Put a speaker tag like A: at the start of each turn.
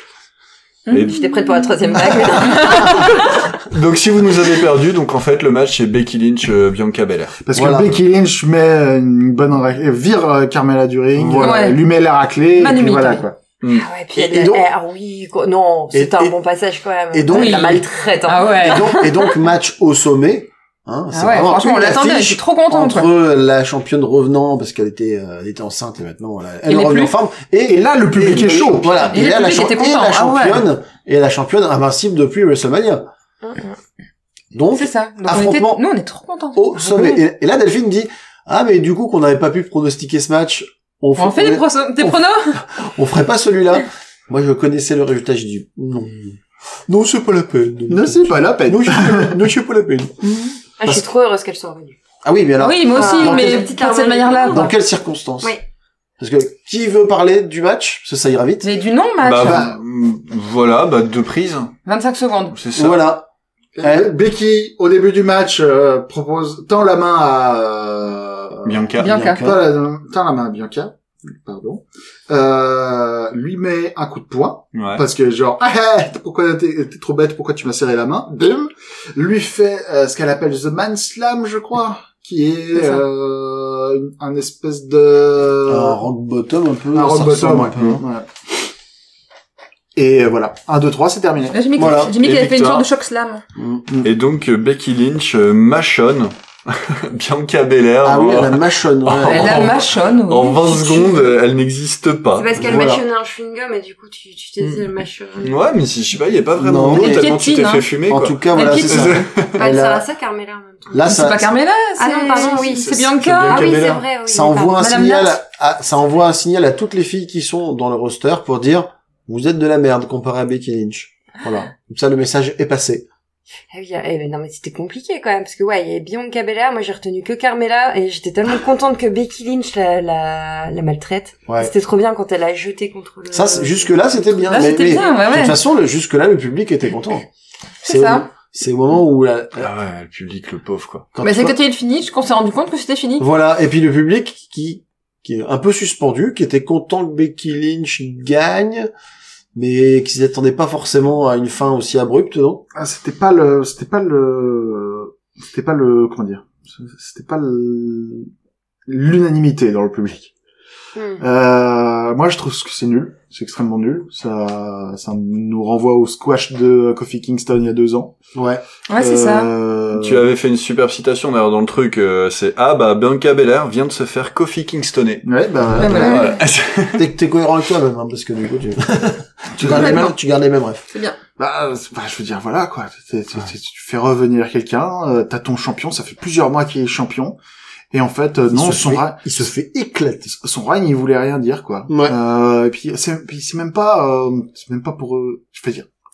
A: Et
B: J'étais prête pour la troisième
C: Ah
B: vague.
A: donc si vous nous avez perdu, donc en fait le match c'est Becky Lynch, euh, Bianca Belair.
D: Parce
C: Voilà.
D: que Becky Lynch met une bonne ra- vire euh, Carmela During,
E: Voilà.
D: euh, lui met la raclée, et
E: Manu
D: puis voilà
E: Militari.
D: quoi.
B: Ah ouais, puis
C: Et-
B: elle-
C: et donc-
B: eh, ah oui, quoi. non,
C: Et-
B: c'était un
C: et-
B: bon passage quand même.
C: et donc-
B: la
E: Oui.
B: maltraite. hein.
E: Ah ouais.
C: Et donc, et donc, match au sommet. Hein,
E: Ah
C: c'est
E: ouais,
C: vraiment
E: franchement, on
C: une
E: l'attendait, je
C: affiche
E: suis trop contente. quoi.
C: entre la championne revenant parce qu'elle était, euh, elle était enceinte et maintenant elle, elle
E: Elle est
C: revient
E: plus.
C: en forme. Et,
D: Et là, le public
C: et-
D: est chaud.
C: Voilà.
E: Et
C: Et,
E: le
C: là, la,
E: public
C: cha-
E: était
C: et
E: content,
C: la
E: ah ouais. Mm,
C: championne, et la championne invincible depuis WrestleMania. Donc,
E: C'est ça. Donc on était,
C: Affrontement.
E: nous on est trop contents.
C: au sommet. Oh, Et, et là, Delphine dit, ah, mais du coup, qu'on n'avait pas pu pronostiquer ce match, on,
E: On fait des, pronos- des
C: on-
E: pronos
C: on ferait pas celui-là. Moi, je connaissais le résultat, j'ai dit, non. Non, c'est pas la peine.
D: Ne c'est pas la peine.
C: Non, c'est pas la- non, c'est pas la peine.
B: Ah, je suis trop heureuse qu'elle soit revenue.
C: Ah oui, mais alors,
E: Oui, moi aussi,
B: Ah, dans
E: mais
B: quelle-
E: pas de cette manière-là.
C: dans
E: quoi.
C: quelles circonstances
B: Oui.
C: Parce que qui veut parler du match Parce que ça ira vite.
E: Mais du non-match.
A: Bah,
C: bah.
A: vous- voilà, bah deux prises,
E: 25 secondes.
A: c'est ça.
C: Voilà.
D: Euh, Becky, au début du match, euh, propose, tend la main à...
A: Bianca.
C: Ah,
E: Bien. Bianca.
D: Tend la, tend la main à Bianca. Pardon. Euh, lui met un coup de poing.
A: Ouais.
D: Parce que genre, ah, ah, pourquoi t'es t'es trop bête, pourquoi tu m'as serré la main Boum. Lui fait euh, ce qu'elle appelle The Man Slam, je crois, qui est
E: C'est ça.
D: euh, une- un espèce
C: Un
D: de...
C: rock bottom un peu.
D: Un
C: ça
D: rock bottom,
C: ressemble
D: ouais.
C: un peu.
D: Ouais. Et euh, voilà, 1, 2, 3, c'est terminé.
E: Là, j'ai mis
C: Voilà.
E: j'ai mis
A: Et
E: qu'elle avait fait une
A: victoire.
E: sorte de choc slam.
A: Et donc euh, Becky Lynch euh, mâchonne Bianca Belair.
C: Ah oui,
A: en-
C: la mâchonne. ouais.
E: Elle a mâchonne, oui.
A: en 20 secondes, euh, elle n'existe pas.
B: C'est parce qu'elle
C: Ah, Voilà. Mm.
B: mâchonnait un chewing-gum et du coup, tu, tu t'es dit, elle mâchonnait.
A: Ouais, mais si je sais pas, il y a pas vraiment
C: Non,
A: de
C: mais-
A: mot tellement tu t'es
E: Piétine,
A: fait
E: hein.
A: fumer
C: En
A: quoi.
C: tout cas,
E: Elle
C: voilà, c'est
E: quitte.
C: Ah, ça.
B: Pas
C: Elle
B: de
C: a-
B: Sarah Carmela en même temps.
C: Là,
E: C'est
C: ça,
E: pas Carmela,
B: Ah non,
E: c'est-
B: pardon, oui.
E: C'est Bianca.
B: Ah oui,
A: Carmela.
B: c'est vrai. Oui,
C: ça
B: oui,
C: envoie un
B: pardon.
E: Madame
C: signal,
E: Nat.
C: à, ça envoie un signal à toutes les filles qui sont dans le roster pour dire vous êtes de la merde comparé à Becky Lynch. Voilà. Comme ça, le message est passé.
B: Ah oui, eh, mais non, mais c'était compliqué quand même, parce que ouais, il y avait Bianca Belair, moi j'ai retenu que Carmela, et j'étais tellement contente que Becky Lynch la, la, la maltraite.
C: Ouais.
B: C'était trop bien quand elle a jeté contre le...
C: Ça, c'est- jusque-là, c'était bien.
E: Là,
C: mais,
E: Euh, bah, c'était
C: mais-
E: bien, ouais,
C: De toute
E: ouais.
C: façon, le- jusque-là, le public était content.
E: C'est
C: au-
E: ça.
C: C'est au moment où la,
A: Ah ouais, le public, le pauvre quoi.
C: quand-
E: Bah, c'est quand il y a eu le finish qu'on s'est rendu compte que c'était fini.
C: Voilà, et puis le public qui qui est un peu suspendu, qui était content que Becky Lynch gagne, mais qui s'attendait pas forcément à une fin aussi abrupte, non
D: Ah, c'était pas le, c'était pas le, c'était pas le, comment dire, c'était pas le- l'unanimité dans le public.
B: Hmm.
D: Euh, moi, je trouve que c'est nul, c'est extrêmement nul. Ça, ça nous renvoie au squash de Kofi Kingston il y a deux ans.
C: Ouais.
E: Ouais, Ah, c'est ça.
D: Euh,
A: Tu avais fait une super citation d'ailleurs dans le truc, euh, c'est Ah bah Bianca Belair vient de se faire Kofi Kingstonner.
D: Ouais, bah,
E: Ouais, voilà.
A: Voilà.
C: T'es t'es cohérent avec toi-même, hein, parce que du coup, tu, tu, gardes les
E: Complètement.
C: mêmes, tu gardes les mêmes rêves.
E: C'est bien.
D: bah, c'est- bah, je veux dire, voilà, quoi. C'est- c'est- c'est- Tu fais revenir quelqu'un, euh, t'as ton champion, ça fait plusieurs mois qu'il est champion. Et en fait, euh, non,
C: il, se
D: son,
C: fait,
D: ra-
C: il se fait éclater.
D: son règne il voulait rien dire quoi
C: Ouais.
D: euh, et puis c'est puis c'est même pas euh, c'est même pas pour euh, je veux dire